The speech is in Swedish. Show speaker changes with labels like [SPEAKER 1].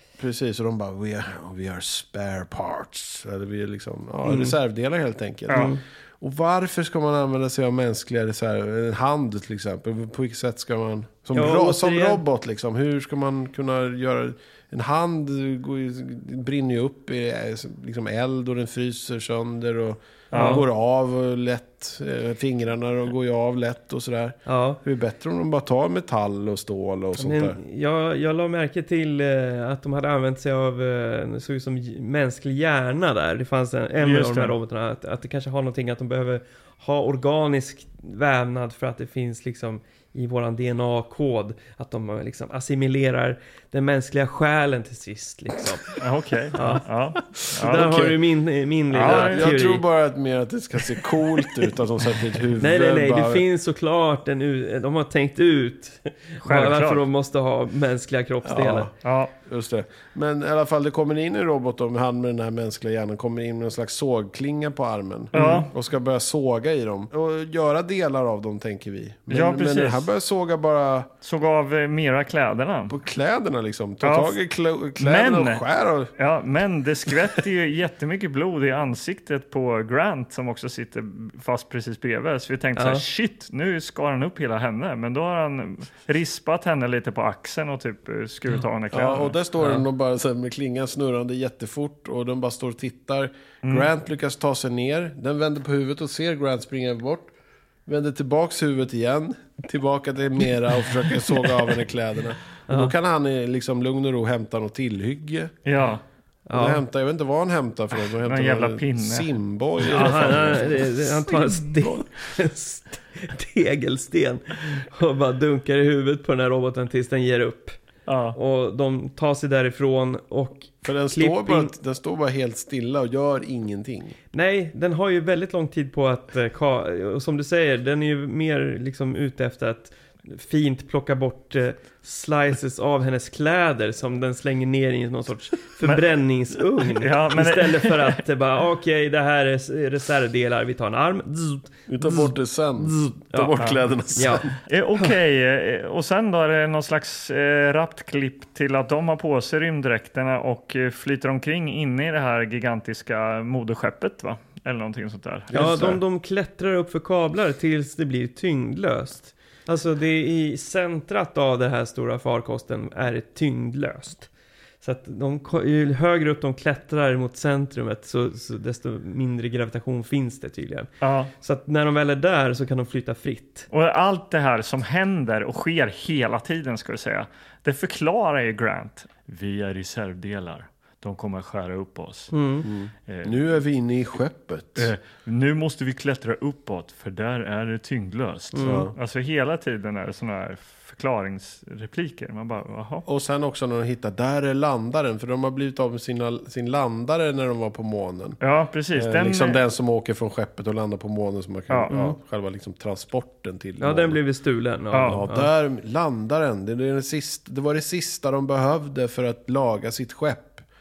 [SPEAKER 1] precis. Och de bara, we are, we are spare parts. Eller vi är liksom, ja,
[SPEAKER 2] Mm.
[SPEAKER 1] reservdelar helt enkelt.
[SPEAKER 3] Ja.
[SPEAKER 1] Och varför ska man använda sig av mänskliga reserver? En hand till exempel. På vilket sätt ska man... Som,
[SPEAKER 2] Ja,
[SPEAKER 1] ro, som
[SPEAKER 2] återigen.
[SPEAKER 1] robot liksom. Hur ska man kunna göra... En hand går ju, brinner ju upp i eh, liksom eld och den fryser sönder. Och
[SPEAKER 2] Ja.
[SPEAKER 1] går av och lätt. eh, Fingrarna då går ju av lätt och sådär.
[SPEAKER 2] Ja.
[SPEAKER 1] Det är bättre om de bara tar metall och stål och sånt där.
[SPEAKER 2] Men jag, jag la märke till eh, att de hade använt sig av, eh, det såg ut som j- mänsklig hjärna där. Det fanns en, en av
[SPEAKER 3] Just
[SPEAKER 2] de här
[SPEAKER 3] det.
[SPEAKER 2] robotarna, att, att det kanske har någonting att de behöver ha organisk vävnad för att det finns liksom i våran DNA-kod att de eh, liksom assimilerar den mänskliga själen till sist liksom.
[SPEAKER 3] ja, okej. Ja. Ja.
[SPEAKER 2] Så där har
[SPEAKER 1] okej.
[SPEAKER 2] du min, eh, min
[SPEAKER 3] Ja,
[SPEAKER 2] lilla teori.
[SPEAKER 1] Jag tror bara att mer att det ska se coolt ut att de sätter ett huvud.
[SPEAKER 2] Nej, nej, nej.
[SPEAKER 1] bara-
[SPEAKER 2] Det finns såklart en... u- De har tänkt ut
[SPEAKER 3] Självklart.
[SPEAKER 2] varför de måste ha mänskliga kroppsdelar.
[SPEAKER 3] Ja.
[SPEAKER 1] Just det. Men i alla fall, det kommer in en robot då, med han med den här mänskliga hjärnan, kommer in med en slags sågklinga på armen.
[SPEAKER 3] Ja. Mm.
[SPEAKER 1] Och ska börja såga i dem. Och göra delar av dem, tänker vi. Men,
[SPEAKER 3] Ja,
[SPEAKER 1] men
[SPEAKER 3] precis.
[SPEAKER 1] den här börjar såga bara
[SPEAKER 3] Såg av eh, Mera kläderna.
[SPEAKER 1] på kläderna liksom. Ta
[SPEAKER 3] Ja.
[SPEAKER 1] tag i klo- kläderna
[SPEAKER 3] Men-
[SPEAKER 1] och skär. Och,
[SPEAKER 3] Ja, men det skvätter ju jättemycket blod i ansiktet på Grant som också sitter fast precis bredvid. Så vi tänkte så
[SPEAKER 2] Ja.
[SPEAKER 3] här, shit, nu skar han upp hela henne. Men då har han rispat henne lite på axeln och typ eh, skurit av henne
[SPEAKER 1] ja,
[SPEAKER 3] kläderna.
[SPEAKER 1] och där står den och bara så här, med klingan snurrande jättefort. Och den bara står och tittar. Grant lyckas ta sig ner. Den vänder på huvudet och ser Grant springa bort. Vänder tillbaks huvudet igen. Tillbaka till Mera och försöker såga av henne kläderna. Och då kan han i liksom lugn och ro hämta något tillhygge.
[SPEAKER 3] Ja,
[SPEAKER 1] Och då hämtar, jag vet inte vad han hämtar för något. Han hämtar
[SPEAKER 3] jävla
[SPEAKER 1] en
[SPEAKER 3] pinne.
[SPEAKER 1] Simboy i
[SPEAKER 2] Ja,
[SPEAKER 1] alla
[SPEAKER 2] han,
[SPEAKER 1] fall.
[SPEAKER 2] han, han tar en, ste, en st- tegelsten och bara dunkar i huvudet på den här roboten tills den ger upp.
[SPEAKER 3] ja.
[SPEAKER 2] Och de tar sig därifrån och...
[SPEAKER 1] För den står,
[SPEAKER 2] klipp
[SPEAKER 1] bara,
[SPEAKER 2] in-
[SPEAKER 1] den står bara helt stilla och gör ingenting.
[SPEAKER 2] Nej, den har ju väldigt lång tid på att... eh, ka- Och som du säger, den är ju mer liksom ute efter att fint plocka bort eh, slices av hennes kläder som den slänger ner i någon sorts förbränningsugn.
[SPEAKER 3] Ja, men-
[SPEAKER 2] istället för att eh, bara, okej, det här är s- reservdelar, vi tar en arm. Zzz,
[SPEAKER 1] Vi tar bort det sen. Ta
[SPEAKER 2] Ja.
[SPEAKER 1] bort kläderna sen.
[SPEAKER 2] Ja,
[SPEAKER 3] Eh, Okej, eh, och sen då är det någon slags eh, rappt klipp till att de har på sig rymddräkterna och eh, flyter omkring inne i det här gigantiska moderskeppet va? Eller någonting sånt där.
[SPEAKER 2] ja de, de klättrar upp för kablar tills det blir tyngdlöst. Alltså det är i centrat av den här stora farkosten är det tyngdlöst. Så att de, ko- ju högre upp de klättrar mot centrumet så, så desto mindre gravitation finns det tydligen.
[SPEAKER 3] Ja.
[SPEAKER 2] Så att när de väl är där så kan de flyta fritt.
[SPEAKER 3] Och allt det här som händer och sker hela tiden ska jag säga, det förklarar ju Grant. Vi är reservdelar. De kommer skära upp oss.
[SPEAKER 1] Mm. Nu är vi inne i skeppet.
[SPEAKER 3] Eh, Nu måste vi klättra uppåt för där är det tyngdlöst.
[SPEAKER 1] Mm.
[SPEAKER 3] Alltså hela tiden är det sådana här förklaringsrepliker. Man bara, jaha.
[SPEAKER 1] Och sen också när de hittar, där är landaren. För de har blivit av med sina, sin landare när de var på månen.
[SPEAKER 3] Ja, precis.
[SPEAKER 1] Den,
[SPEAKER 3] Den,
[SPEAKER 1] liksom den som åker från skeppet och landar på månen. Som man kan,
[SPEAKER 3] Ja.
[SPEAKER 2] Mm.
[SPEAKER 1] ja, själva liksom transporten till
[SPEAKER 2] Ja, den blev ju stulen. av
[SPEAKER 3] Ja.
[SPEAKER 1] Ja,
[SPEAKER 2] dem.
[SPEAKER 1] där landar den. Det, är den sista, det var det sista de behövde för att laga sitt skepp.